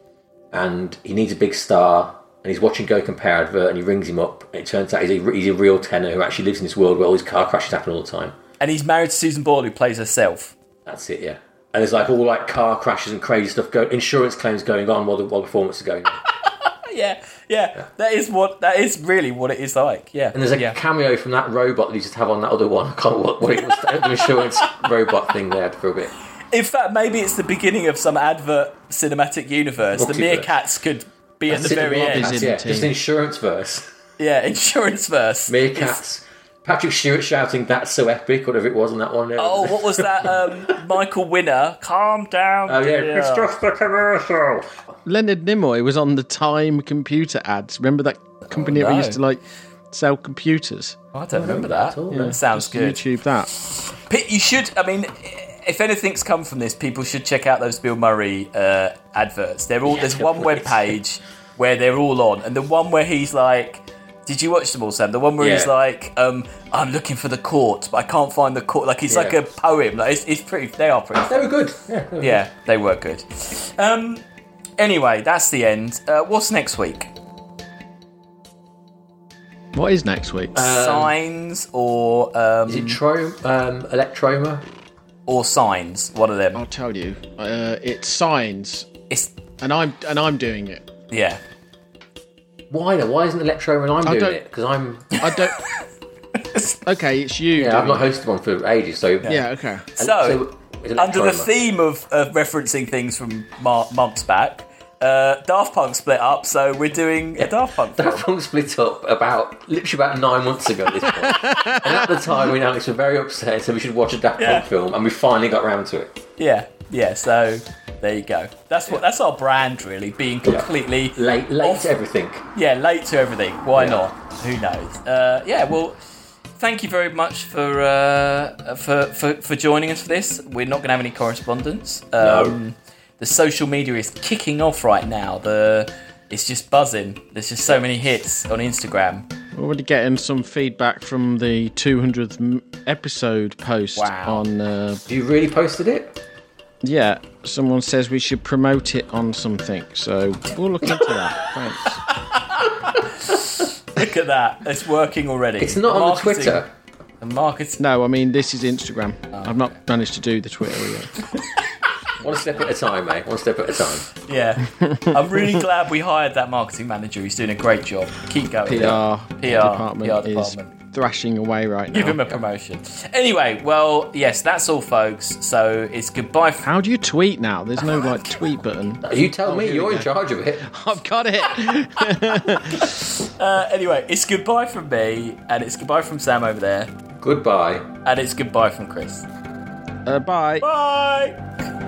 and he needs a big star. And he's watching Go Compare advert, and he rings him up. And it turns out he's a, he's a real tenor who actually lives in this world where all these car crashes happen all the time. And he's married to Susan Boyle who plays herself. That's it, yeah. And there's like all like car crashes and crazy stuff, go, insurance claims going on while the, while the performance is going on. Oh, Yeah, yeah. That is what that is really what it is like. Yeah. And there's a yeah. cameo from that robot that he just have on that other one. I can't what, what it was, the insurance robot thing there for a bit. In fact, maybe it's the beginning of some advert cinematic universe. The Multiverse. meerkats could be at the That's it, very Rob end. is in yeah, the team. just an insurance verse. Yeah, insurance verse. Meerkats. Patrick Stewart shouting, that's so epic, whatever it was on that one. Oh, what was that? Um, Michael Winner. Calm down. Oh, yeah, dear. it's just a commercial. Leonard Nimoy was on the Time computer ads. Remember that company that no. used to like sell computers? Oh, I don't remember that. at all, That Sounds Just good. YouTube that. Pe- You should. I mean, if anything's come from this, people should check out those Bill Murray uh, adverts. They're all there's one web page where they're all on, and the one where he's like, "Did you watch them all, Sam?" The one where he's Yeah. like, um, "I'm looking for the court, but I can't find the court." Like it's like Yeah. a poem. Like it's, it's pretty. They are pretty. They were good. Yeah, they were Yeah, they were good. Um, anyway, that's the end. Uh, what's next week? What is next week? Uh, Um, signs or um, Is it tro- um, electroma? or signs? One of them. I'll tell you. Uh, it's signs, It's and I'm and I'm doing it. yeah. Why though? Why isn't Electro when I'm doing don't- it? Because I'm I don't. okay, it's you. yeah, I've doing not it. hosted one for ages. So yeah, okay. So, is under Electro the in my- theme of, of referencing things from mar- months back, uh, Daft Punk split up, so we're doing a Daft Punk. film. That song split up about literally about nine months ago at this point. and at the time, we and Alex were very upset and said we should watch a Daft Punk Yeah. film, and we finally got round to it. Yeah, yeah. So there you go. That's what that's our brand really, being completely Late, late off- to everything. yeah, late to everything. Why Yeah. not? Who knows? Uh, yeah. Well, thank you very much for uh, for, for for joining us for this. We're not going to have any correspondence. Um, The social media is kicking off right now. The it's just buzzing. There's just so many hits on Instagram. We're already getting some feedback from the 200th m- episode post Wow. on. Uh, You really posted it? yeah, someone says we should promote it on something, so we'll look into that. Thanks. Look at that. It's working already. It's not on the Marketing- Twitter. The marketing. No, I mean this is Instagram. Oh, I've not managed to do the Twitter yet. One step at a time, mate. One step at a time. Yeah. I'm really glad we hired that marketing manager. He's doing a great job. Keep going. PR, department, PR is department. thrashing away right now. Give him a promotion. Anyway, well, yes, that's all, folks. So it's goodbye. For- How do you tweet now? There's no like tweet button. You tell me, here you're we in go. charge of it. I've got it. uh, anyway, it's goodbye from me, and it's goodbye from Sam over there, Goodbye. and it's goodbye from Chris. Uh, bye. Bye.